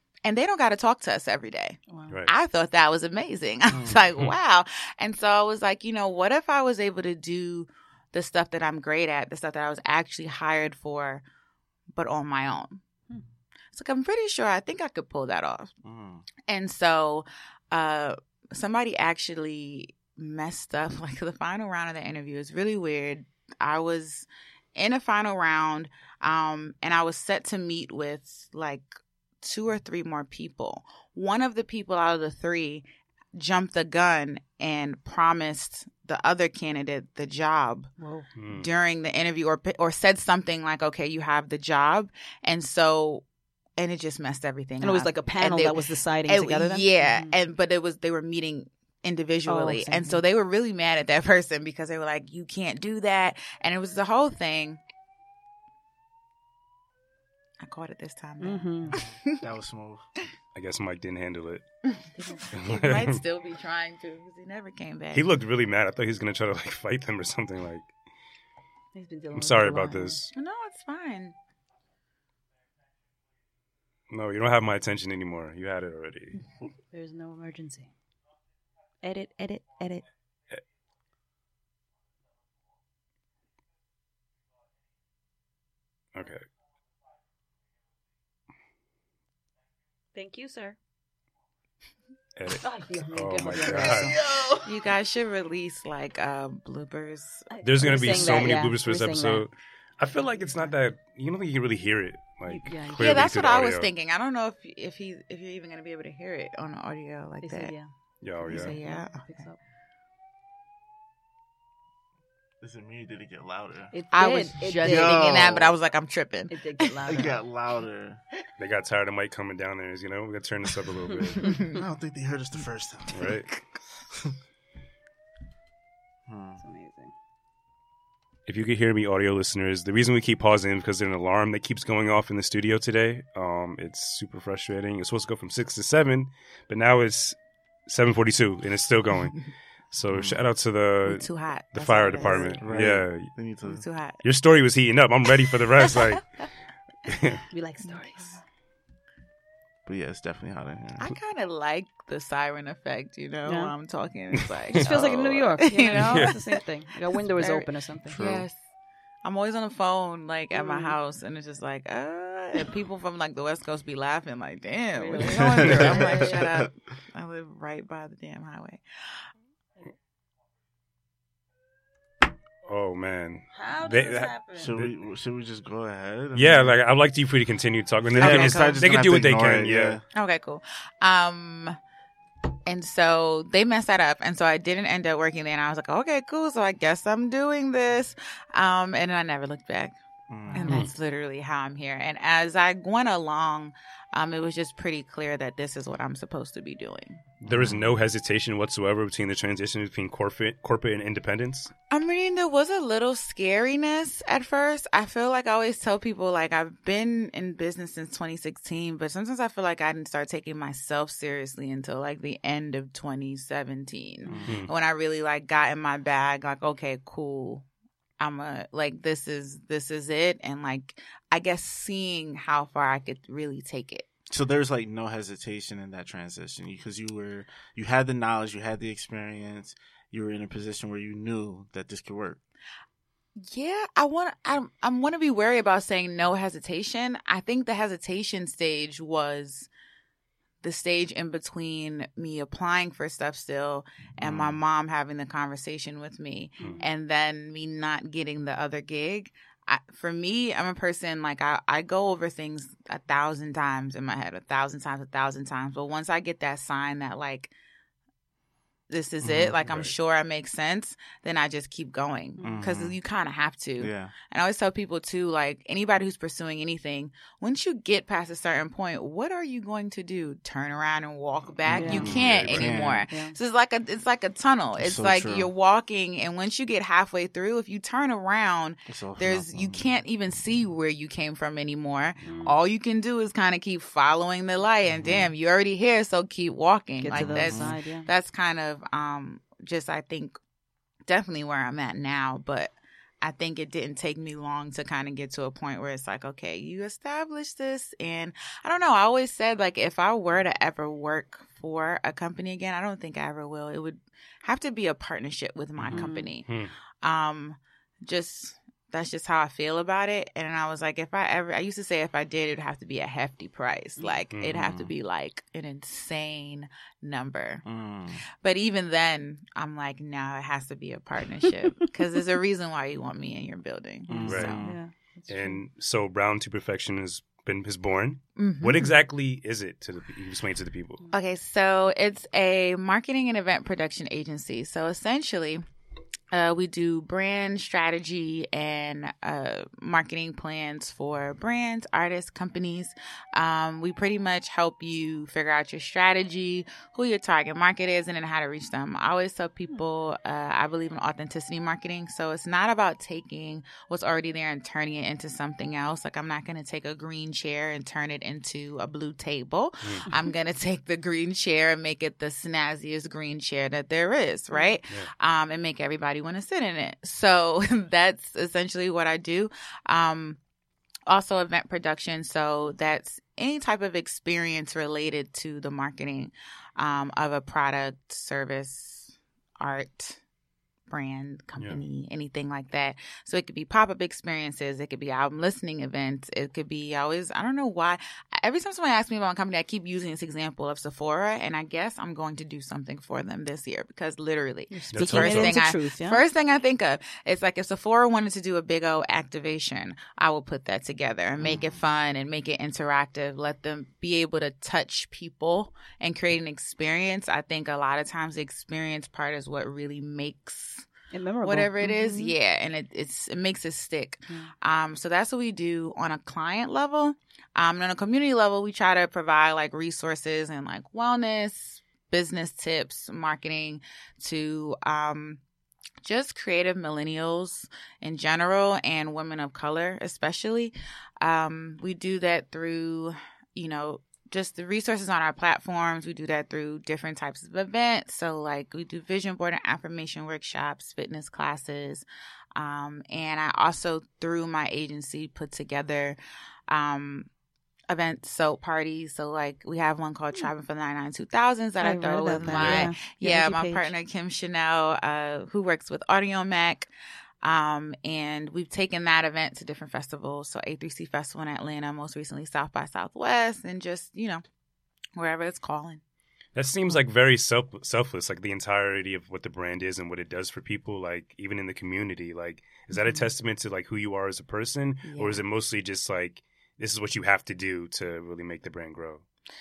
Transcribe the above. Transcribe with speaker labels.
Speaker 1: And they don't got to talk to us every day.
Speaker 2: Wow.
Speaker 3: Right.
Speaker 1: I thought that was amazing. I was
Speaker 4: Mm.
Speaker 1: like,
Speaker 3: Mm.
Speaker 1: wow. And so I was like, you know, what if I was able to do the stuff that I'm great at, the stuff that I was actually hired for, but on my own?
Speaker 2: Hmm.
Speaker 1: It's like, I'm pretty sure I think I could pull that off. And so uh, somebody actually messed up like the final round of the interview. It's really weird. I was in a final round um, and I was set to meet with like two or three more people. One of the people out of the three jumped the gun and promised the other candidate the job
Speaker 2: Whoa.
Speaker 3: Hmm.
Speaker 1: during the interview or or said something like okay you have the job and so and it just messed everything
Speaker 2: And it was like a panel
Speaker 1: they-
Speaker 2: that was deciding
Speaker 1: it-
Speaker 2: together. Then?
Speaker 1: yeah
Speaker 2: Mhm.
Speaker 1: and but it was they were meeting individually
Speaker 2: Oh,
Speaker 1: and so they were really mad at that person because they were like you can't do that and it was the whole thing i caught it this time though.
Speaker 2: Mhm.
Speaker 4: That was smooth.
Speaker 3: I guess Mike didn't handle it.
Speaker 1: he might still be trying to because he never came back
Speaker 3: He looked really mad. I thought he was gonna try to like fight them or something. Like,
Speaker 2: He's been dealing
Speaker 3: I'm
Speaker 2: with
Speaker 3: sorry about
Speaker 2: lot.
Speaker 3: this.
Speaker 1: no it's fine
Speaker 3: No, you don't have my attention anymore. You had it already.
Speaker 2: There's no emergency. Edit, edit, edit.
Speaker 3: Okay.
Speaker 2: Thank you, sir.
Speaker 3: Edit.
Speaker 2: Ay,
Speaker 3: Oh my God.
Speaker 2: eso.
Speaker 1: you guys should release like uh bloopers
Speaker 3: There's gonna be so
Speaker 2: that,
Speaker 3: many
Speaker 2: yeah.
Speaker 3: bloopers for this
Speaker 2: were saying
Speaker 3: episode. I feel like it's not that you don't think you can really hear it. Like
Speaker 2: Yeah,
Speaker 1: yeah that's what i was thinking i don't know if if he if you're even gonna be able to hear it on the audio like
Speaker 2: They
Speaker 1: that
Speaker 2: said, yeah.
Speaker 3: Yeah, oh,
Speaker 1: You
Speaker 3: yeah.
Speaker 1: say yeah
Speaker 2: It picks up.
Speaker 4: Is it me? Did it get louder?
Speaker 2: It
Speaker 1: I
Speaker 2: did.
Speaker 1: was
Speaker 2: It
Speaker 1: just
Speaker 2: did.
Speaker 1: thinking that, but I was like, I'm tripping.
Speaker 2: It did get louder.
Speaker 4: It got louder.
Speaker 3: They got tired of Mike coming down there. You know, we gotta turn this up a little bit,
Speaker 4: I don't think they heard us the first time.
Speaker 3: right?
Speaker 4: Hmm.
Speaker 2: It's amazing.
Speaker 3: If you could hear me, audio listeners, the reason we keep pausing is because there's an alarm that keeps going off in the studio today. Um, it's super frustrating. It's supposed to go from six to seven, but now it's seven forty-two, and it's still going. So
Speaker 4: Mm.
Speaker 3: shout out to
Speaker 1: We're
Speaker 3: the
Speaker 1: too hot.
Speaker 3: the
Speaker 1: That's
Speaker 3: fire
Speaker 1: what it is.
Speaker 3: department.
Speaker 4: Right.
Speaker 3: Yeah,
Speaker 4: They need to.
Speaker 1: We're too hot.
Speaker 3: your story was heating up. I'm ready for the rest. Like,
Speaker 2: We like stories.
Speaker 4: But yeah, it's definitely hot in here.
Speaker 1: I kind of like the siren effect, you know,
Speaker 2: Yeah.
Speaker 1: when I'm talking. It's like,
Speaker 2: It just feels like in New
Speaker 1: oh,
Speaker 2: York.
Speaker 1: you know?
Speaker 2: It's the same thing. Like a window is
Speaker 1: Very-
Speaker 2: open or something.
Speaker 4: True.
Speaker 1: Yes. I'm always on the phone, like at my
Speaker 2: Mm.
Speaker 1: house, and it's just like, uh, and people from like the West Coast be laughing, like, damn, what
Speaker 2: Really?
Speaker 1: you going through? I'm like, shut up. I live right by the damn highway.
Speaker 3: oh man,
Speaker 2: How
Speaker 3: They-
Speaker 2: did this
Speaker 3: that-
Speaker 2: happen?
Speaker 4: Should we? Should we just go ahead? and-
Speaker 3: yeah. Like I'd like you for you to continue talking. They
Speaker 1: Okay,
Speaker 3: can,
Speaker 1: cool.
Speaker 3: They can do what they can.
Speaker 4: it,
Speaker 3: Yeah.
Speaker 1: Okay, cool. Um, And so they messed that up. And so I didn't end up working there. And I was like, okay, cool. So I guess I'm doing this. Um, and I never looked back.
Speaker 4: Mm.
Speaker 1: And that's literally how I'm here. And as I went along, um, it was just pretty clear that this is what I'm supposed to be doing.
Speaker 3: There was no hesitation whatsoever between the transition between corporate, corporate and independence.
Speaker 1: I mean, there was a little scariness at first. I feel like I always tell people, like, I've been in business since 2016, but sometimes I feel like I didn't start taking myself seriously until like the end of 2017.
Speaker 3: Mhm.
Speaker 1: When I really like got in my bag, like, okay, cool. I'm a, like, this is, this is it. And like, I guess seeing how far I could really take it.
Speaker 4: So there's like no hesitation in that transition because you were you had the knowledge, you had the experience, you were in a position where you knew that this could work.
Speaker 1: Yeah, I want I I'm want to be wary about saying no hesitation. I think the hesitation stage was the stage in between me applying for stuff still and my
Speaker 4: Mm.
Speaker 1: mom having the conversation with me
Speaker 3: Mm.
Speaker 1: and then me not getting the other gig. I, for me, I'm a person like I, I go over things a thousand times in my head, a thousand times, a thousand times. But once I get that sign that like this is it,
Speaker 4: Mhm,
Speaker 1: like I'm sure I make sense, then I just keep going because
Speaker 4: Mhm.
Speaker 1: you kind of have to.
Speaker 4: Yeah.
Speaker 1: And I always tell people too, like anybody who's pursuing anything, once you get past a certain point, what are you going to do? Turn around and walk back?
Speaker 2: Yeah.
Speaker 1: You
Speaker 4: Mhm.
Speaker 1: can't
Speaker 3: Yeah,
Speaker 1: anymore.
Speaker 2: Yeah.
Speaker 1: So it's like a it's like a tunnel.
Speaker 4: It's
Speaker 1: It's
Speaker 4: so
Speaker 1: like
Speaker 4: true.
Speaker 1: you're walking, and once you get halfway through, if you turn around,
Speaker 4: It's all for
Speaker 1: there's you can't even see where you came from anymore.
Speaker 3: Mm.
Speaker 1: All you can do is kind of keep following the light, and
Speaker 4: Mhm.
Speaker 1: damn, you're already here, so keep walking.
Speaker 2: Get
Speaker 1: like
Speaker 2: to the
Speaker 1: that's
Speaker 2: side, yeah.
Speaker 1: that's kind of um just I think definitely where I'm at now, but I think it didn't take me long to kind of get to a point where it's like, okay, you established this and I don't know, I always said like if I were to ever work for a company again, I don't think I ever will. It would have to be a partnership with my
Speaker 3: Mhm.
Speaker 1: company.
Speaker 3: Hmm.
Speaker 1: Um just that's just how I feel about it. And I was like, if I ever, I used to say if I did, it'd have to be a hefty price. Like it'd have to
Speaker 4: Mhm.
Speaker 1: be like an insane number.
Speaker 4: Mm.
Speaker 1: But even then, I'm like, no, it has to be a partnership because there's a reason why you want me in your building.
Speaker 4: Mhm.
Speaker 3: Right.
Speaker 1: So,
Speaker 2: Yeah, that's true.
Speaker 3: And so Browned 2 Perfection has been is born.
Speaker 1: mhm.
Speaker 3: What exactly is it to the explain to the people?
Speaker 1: Okay, so it's a marketing and event production agency. So essentially, uh, we do brand strategy and uh, marketing plans for brands, artists, companies. Um, we pretty much help you figure out your strategy, who your target market is, and then how to reach them. I always tell people uh, I believe in authenticity marketing. So it's not about taking what's already there and turning it into something else. Like I'm not going to take a green chair and turn it into a blue table.
Speaker 3: Mm.
Speaker 1: I'm going to take the green chair and make it the snazziest green chair that there is, right? Um, and make everybody want to sit in it. So that's essentially what I do. Um, also event production. So that's any type of experience related to the marketing um, of a product, service, art, brand, company, anything like that. So it could be pop up experiences, it could be album listening events, it could be I always I don't know why. Every time somebody asks me about a company, I keep using this example of Sephora, and I guess I'm going to do something for them this year because literally
Speaker 2: speaking
Speaker 3: first thing
Speaker 1: I-
Speaker 2: truth, yeah?
Speaker 1: First thing I think of is like if Sephora wanted to do a big O activation, I will put that together and make it fun and make it interactive. Let them be able to touch people and create an experience. I think a lot of times the experience part is what really makes whatever it is,
Speaker 2: Mhm.
Speaker 1: yeah, and it it's it makes it stick.
Speaker 2: Yeah.
Speaker 1: Um, so that's what we do on a client level. Um, and on a community level, we try to provide like resources and like wellness, business tips, marketing to um just creative millennials in general and women of color especially. Um, we do that through, you know, just the resources on our platforms. We do that through different types of events. So, like, we do vision board and affirmation workshops, fitness classes. Um, and I also, through my agency, put together um, event soap parties. So, like, we have one called Traveling for the 99 2000s that I,
Speaker 2: I
Speaker 1: throw with
Speaker 2: that,
Speaker 1: my
Speaker 2: yeah.
Speaker 1: Yeah, my
Speaker 2: page.
Speaker 1: partner Kim Chanel, uh, who works with Audiomack. Um, and we've taken that event to different festivals. So A3C Festival in Atlanta, most recently South by Southwest, and just, you know, wherever it's calling.
Speaker 3: That seems like very self selfless, like the entirety of what the brand is and what it does for people, like even in the community. Like, is that a
Speaker 1: Mhm.
Speaker 3: testament to like who you are as a person, or is it mostly just like this is what you have to do to really make the brand grow?